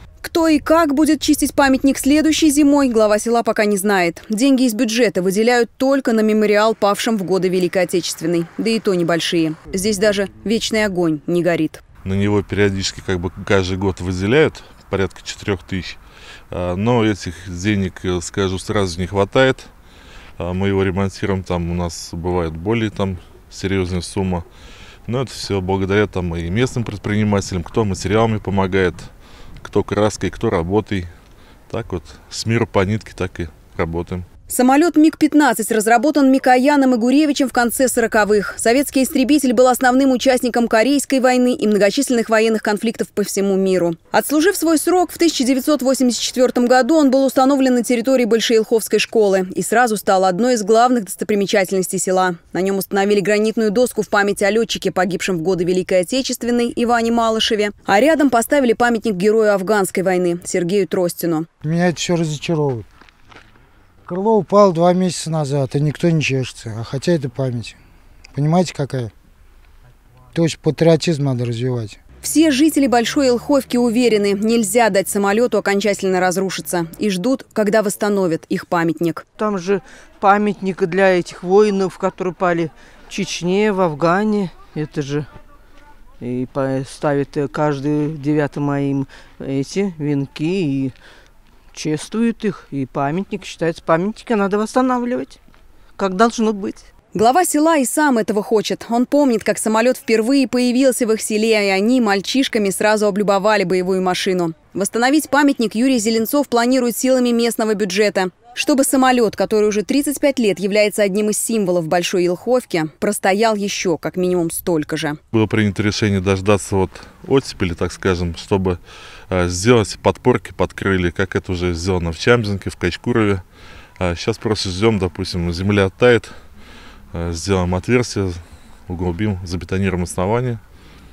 Кто и как будет чистить памятник следующей зимой, глава села пока не знает. Деньги из бюджета выделяют только на мемориал павшим в годы Великой Отечественной. Да и то небольшие. Здесь даже вечный огонь не горит. На него периодически как бы каждый год выделяют порядка 4 тысяч. А, но этих денег, э, скажу, сразу не хватает. А, мы его ремонтируем, там у нас бывает более там серьезная сумма. Но это все благодаря там и местным предпринимателям, кто материалами помогает – кто краской, кто работой. Так вот, с миру по нитке так и работаем. Самолет МиГ-15 разработан Микояном и Гуревичем в конце 40-х. Советский истребитель был основным участником Корейской войны и многочисленных военных конфликтов по всему миру. Отслужив свой срок, в 1984 году он был установлен на территории Большеилховской школы и сразу стал одной из главных достопримечательностей села. На нем установили гранитную доску в память о летчике, погибшем в годы Великой Отечественной, Иване Малышеве, а рядом поставили памятник герою афганской войны Сергею Тростину. Меня это все разочаровывает. Крыло упало два месяца назад, и никто не чешется. А хотя это память. Понимаете, какая? То есть патриотизм надо развивать. Все жители Большой Илховки уверены, нельзя дать самолету окончательно разрушиться. И ждут, когда восстановят их памятник. Там же памятник для этих воинов, которые пали в Чечне, в Афгане. Это же и ставят каждый 9 мая им эти венки и чествуют их, и памятник считается памятники надо восстанавливать, как должно быть. Глава села и сам этого хочет. Он помнит, как самолет впервые появился в их селе, и они мальчишками сразу облюбовали боевую машину. Восстановить памятник Юрий Зеленцов планирует силами местного бюджета. Чтобы самолет, который уже 35 лет является одним из символов Большой Елховки, простоял еще как минимум столько же. Было принято решение дождаться вот оттепели, так скажем, чтобы э, сделать подпорки под крылья, как это уже сделано в Чамзинке, в Качкурове. А сейчас просто ждем, допустим, земля оттает, э, сделаем отверстие, углубим, забетонируем основание.